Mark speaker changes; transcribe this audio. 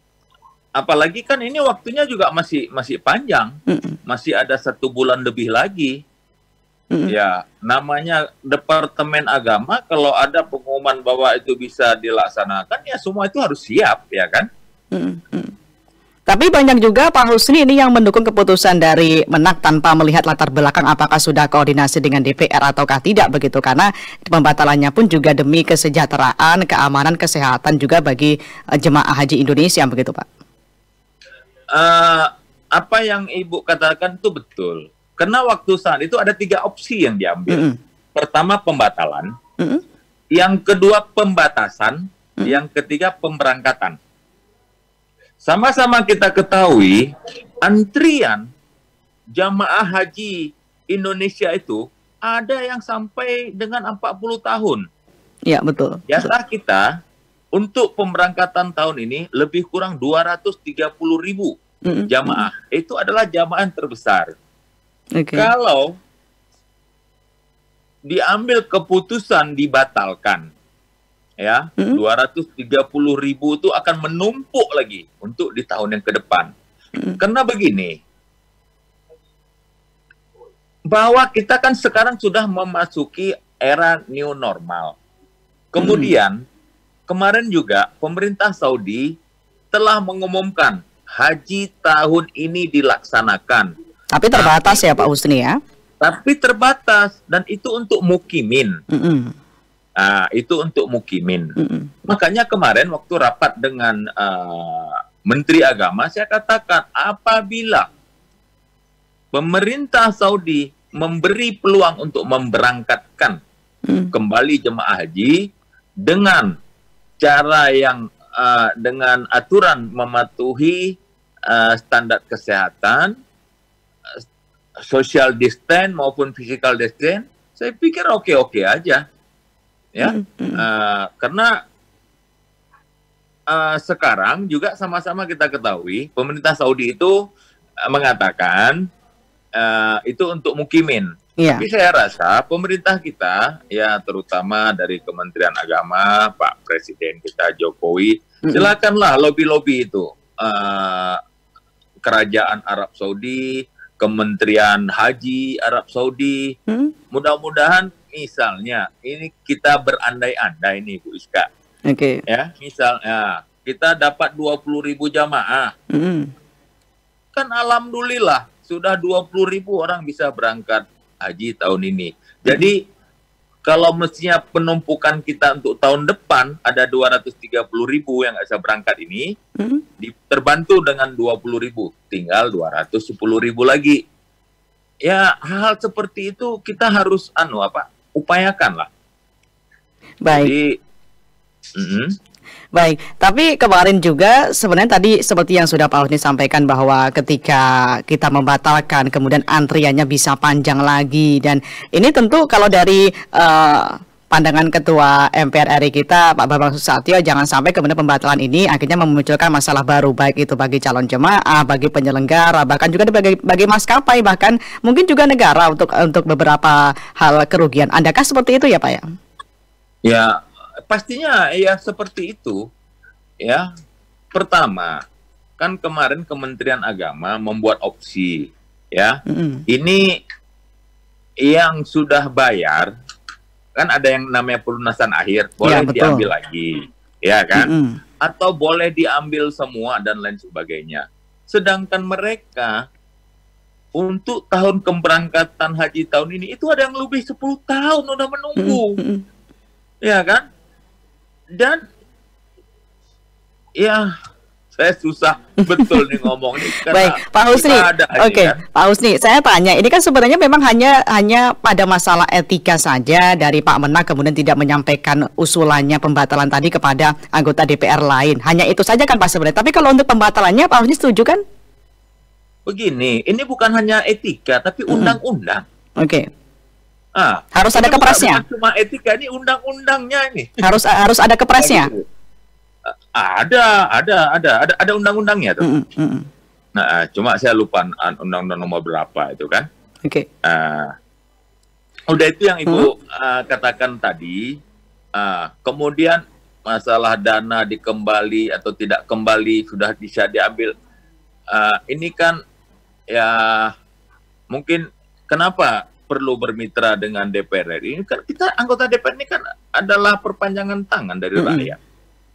Speaker 1: apalagi kan ini waktunya juga masih masih panjang, mm masih ada satu bulan lebih lagi. Mm Ya, namanya Departemen Agama kalau ada pengumuman bahwa itu bisa dilaksanakan ya semua itu harus siap ya kan.
Speaker 2: mm Tapi banyak juga Pak Husni ini yang mendukung keputusan dari Menak tanpa melihat latar belakang apakah sudah koordinasi dengan DPR ataukah tidak begitu karena pembatalannya pun juga demi kesejahteraan, keamanan, kesehatan juga bagi uh, jemaah haji Indonesia begitu Pak
Speaker 1: uh, apa yang ibu katakan itu betul. Karena waktu saat itu ada tiga opsi yang diambil. Mm -hmm. Pertama pembatalan, mm -hmm. yang kedua pembatasan, mm -hmm. yang ketiga pemberangkatan. Sama-sama kita ketahui antrian jamaah haji Indonesia itu ada yang sampai dengan 40 tahun.
Speaker 2: Ya, betul.
Speaker 1: Biasa kita untuk pemberangkatan tahun ini lebih kurang 230 ribu mm-hmm. jamaah. Itu adalah jamaah yang terbesar. Okay. Kalau diambil keputusan dibatalkan, ya, mm-hmm. 230 ribu itu akan menumpuk lagi untuk di tahun yang ke depan. Mm-hmm. Karena begini, bahwa kita kan sekarang sudah memasuki era new normal. Kemudian kemarin juga pemerintah Saudi telah mengumumkan haji tahun ini dilaksanakan.
Speaker 2: Tapi terbatas tapi, ya Pak Husni ya?
Speaker 1: Tapi terbatas dan itu untuk mukimin. Mm -mm. Nah, itu untuk mukimin. Mm -mm. Makanya kemarin waktu rapat dengan uh, Menteri Agama saya katakan apabila pemerintah Saudi memberi peluang untuk memberangkatkan mm. kembali jemaah haji dengan cara yang uh, dengan aturan mematuhi uh, standar kesehatan, uh, social distance maupun physical distance, saya pikir oke-oke aja, ya, uh, karena uh, sekarang juga sama-sama kita ketahui pemerintah Saudi itu uh, mengatakan uh, itu untuk mukimin. Yeah. Tapi saya rasa pemerintah kita, ya terutama dari Kementerian Agama, Pak Presiden kita Jokowi, mm-hmm. silakanlah lobby-lobby itu. Uh, Kerajaan Arab Saudi, Kementerian Haji Arab Saudi, mm mudah-mudahan misalnya ini kita berandai-andai nih Bu Iska.
Speaker 2: Oke. Okay.
Speaker 1: Ya, misalnya kita dapat 20 ribu jamaah. Mm. Kan alhamdulillah sudah 20 ribu orang bisa berangkat haji tahun ini. Jadi kalau mestinya penumpukan kita untuk tahun depan ada 230 ribu yang nggak bisa berangkat ini, hmm. terbantu dengan 20 ribu, tinggal 210 ribu lagi. Ya hal seperti itu kita harus anu apa upayakan lah.
Speaker 2: Baik. Jadi, mm -hmm. Baik, tapi kemarin juga sebenarnya tadi seperti yang sudah Pak Husni sampaikan bahwa ketika kita membatalkan kemudian antriannya bisa panjang lagi dan ini tentu kalau dari uh, pandangan Ketua MPR RI kita Pak Bambang Susatyo jangan sampai kemudian pembatalan ini akhirnya memunculkan masalah baru baik itu bagi calon jemaah, bagi penyelenggara, bahkan juga bagi bagi maskapai bahkan mungkin juga negara untuk untuk beberapa hal kerugian. Adakah seperti itu ya Pak ya?
Speaker 1: Ya, pastinya ya seperti itu. Ya. Pertama, kan kemarin Kementerian Agama membuat opsi ya. Mm -hmm. Ini yang sudah bayar kan ada yang namanya pelunasan akhir boleh ya, diambil lagi ya kan? Mm -hmm. atau boleh diambil semua dan lain sebagainya. Sedangkan mereka untuk tahun keberangkatan haji tahun ini itu ada yang lebih 10 tahun udah menunggu. Mm -hmm. ya kan? Dan ya saya susah betul nih ngomong nih
Speaker 2: Baik, Pak Husni. Oke, okay. ya. Pak Husni, saya tanya, ini kan sebenarnya memang hanya hanya pada masalah etika saja dari Pak Menak kemudian tidak menyampaikan usulannya pembatalan tadi kepada anggota DPR lain. Hanya itu saja kan Pak sebenarnya. Tapi kalau untuk pembatalannya Pak Husni setuju kan?
Speaker 1: Begini, ini bukan hanya etika tapi undang-undang.
Speaker 2: Oke. Okay. Ah, harus ada kepresnya.
Speaker 1: Cuma etika ini undang-undangnya ini.
Speaker 2: Harus harus ada kepresnya. Gitu.
Speaker 1: Ada, ada, ada, ada, ada undang-undangnya tuh. Mm -hmm. Nah, cuma saya lupa undang-undang nomor berapa itu kan.
Speaker 2: Oke. Okay. Uh,
Speaker 1: udah itu yang ibu hmm? uh, katakan tadi. Uh, kemudian masalah dana dikembali atau tidak kembali sudah bisa diambil. Uh, ini kan ya mungkin kenapa perlu bermitra dengan DPR ini kan kita anggota DPR ini kan adalah perpanjangan tangan dari -hmm. rakyat